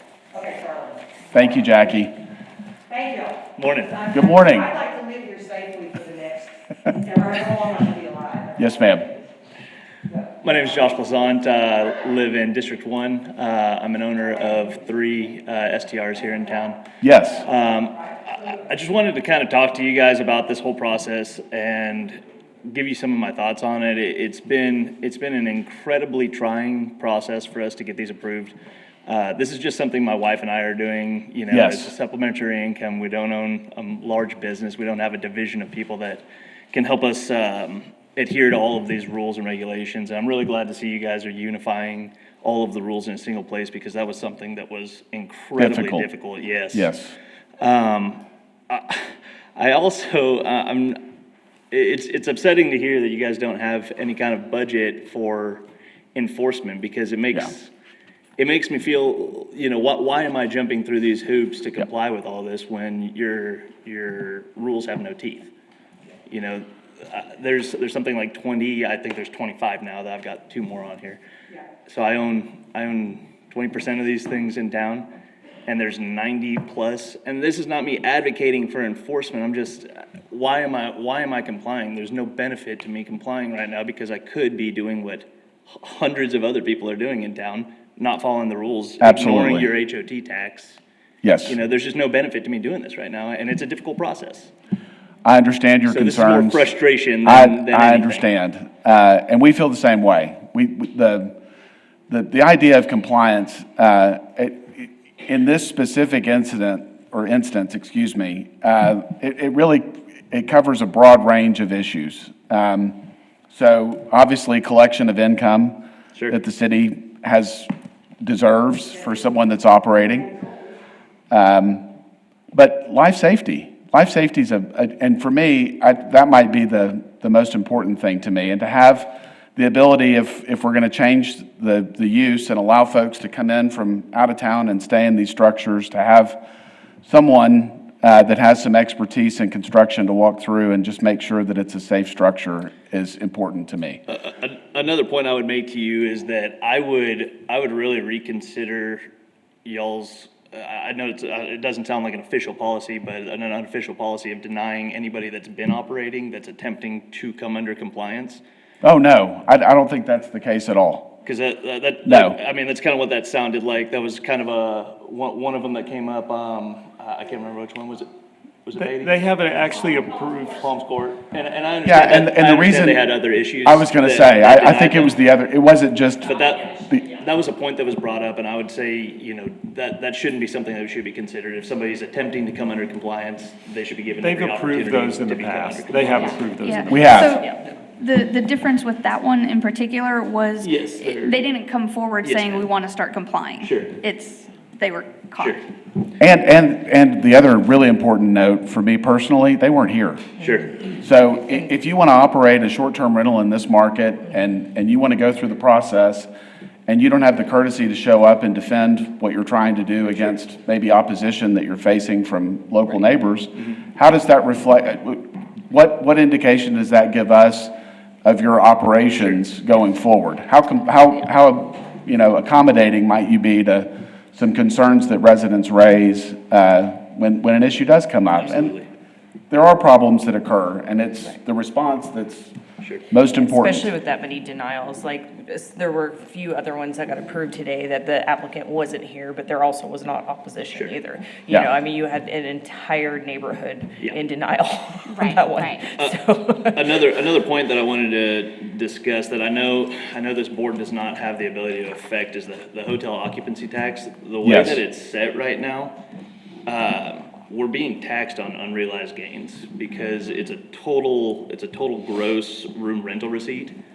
Okay, Charlie. Thank you, Jackie. Thank you. Morning. Good morning. I'd like to live here safely for the next, however long I'm gonna be alive. Yes, ma'am. My name is Josh Blazant. I live in District 1. Uh, I'm an owner of three uh, STRs here in town. Yes, Um, I I just wanted to kind of talk to you guys about this whole process and give you some of my thoughts on it. It- It's been, it's been an incredibly trying process for us to get these approved. Uh, This is just something my wife and I are doing, you know, Yes. it's a supplementary income. We don't own a large business. We don't have a division of people that can help us um, adhere to all of these rules and regulations. And I'm really glad to see you guys are unifying all of the rules in a single place because that was something that was incredibly Difficult. difficult. Yes. yes. Um, I, I also, uh, I'm, it's, it's upsetting to hear that you guys don't have any kind of budget for enforcement because it makes, it makes me feel, you know, why, why am I jumping through these hoops to comply with all this when your, your rules have no teeth? You know, uh, there's, there's something like twenty, I think there's twenty-five now that I've got two more on here. So I own, I own twenty percent of these things in town, and there's ninety plus, and this is not me advocating for enforcement, I'm just, why am I, why am I complying? There's no benefit to me complying right now, because I could be doing what hundreds of other people are doing in town, not following the rules. Absolutely. Ignoring your HOT tax, Yes. you know, there's just no benefit to me doing this right now, and it's a difficult process. I understand your So this is more concerns. frustration I, than, than I anything. understand. Uh, and we feel the same way. We, we- the, the, the idea of compliance, uh, it- it- in this specific incident, or instance, excuse me, uh, it, it really, it covers a broad range of issues. Um, so obviously, collection of income Sure. that the city has, deserves for someone that's operating. But life safety, life safety is a, a- and for me, I, that might be the, the most important thing to me. And to have the ability, if, if we're going to change the, the use and allow folks to come in from out of town and stay in these structures, to have someone uh, that has some expertise in construction to walk through and just make sure that it's a safe structure is important to me. An- Another point I would make to you is that I would, I would really reconsider y'all's, I I know it's, uh, it doesn't sound like an official policy, but an unofficial policy of denying anybody that's been operating, that's attempting to come under compliance. Oh, no, I, I don't think that's the case at all. Because that, that- that. No. I mean, that's kind of what that sounded like. That was kind of a, one, one of them that came up, um, I I can't remember which one was it? Was it They Beatty? they haven't actually approved, Palms Court. And, and I Yeah, understand. and, that- and I the understand reason. They had other issues. I was going to that- say, that I, I denied think it them. was the other, it wasn't just. But that, The- that was a point that was brought up, and I would say, you know, that, that shouldn't be something that should be considered. If somebody's attempting to come under compliance, they should be given they've every opportunity approved those in to the become under past. They compliance. have approved those in We the have. So the, the difference with that one in particular was. Yes, they're- it- They didn't come forward Yes, saying, ma'am. we want to start complying. Sure. It's, they were caught. And, and, and the other really important note for me personally, they weren't here. Sure, sure. So i- if you want to operate a short-term rental in this market and, and you want to go through the process and you don't have the courtesy to show up and defend what you're trying to do against maybe opposition that you're facing from local neighbors, how does that reflect, uh, what, what indication does that give us of your operations going forward? How, com- how, how, you know, accommodating might you be to some concerns that residents raise uh, when, when an issue does come up? And- Absolutely. there are problems that occur, and it's the response that's Sure. most important. Especially with that many denials, like, this- there were a few other ones that got approved today that the applicant wasn't here, but there also was not opposition either. You Yeah. know, I mean, you had an entire neighborhood Yeah. in denial on Right, that one. right. So, Another, another point that I wanted to discuss that I know, I know this board does not have the ability to affect is the, the hotel occupancy tax. The way Yes. that it's set right now, uh, we're being taxed on unrealized gains because it's a total, it's a total gross room rental receipt.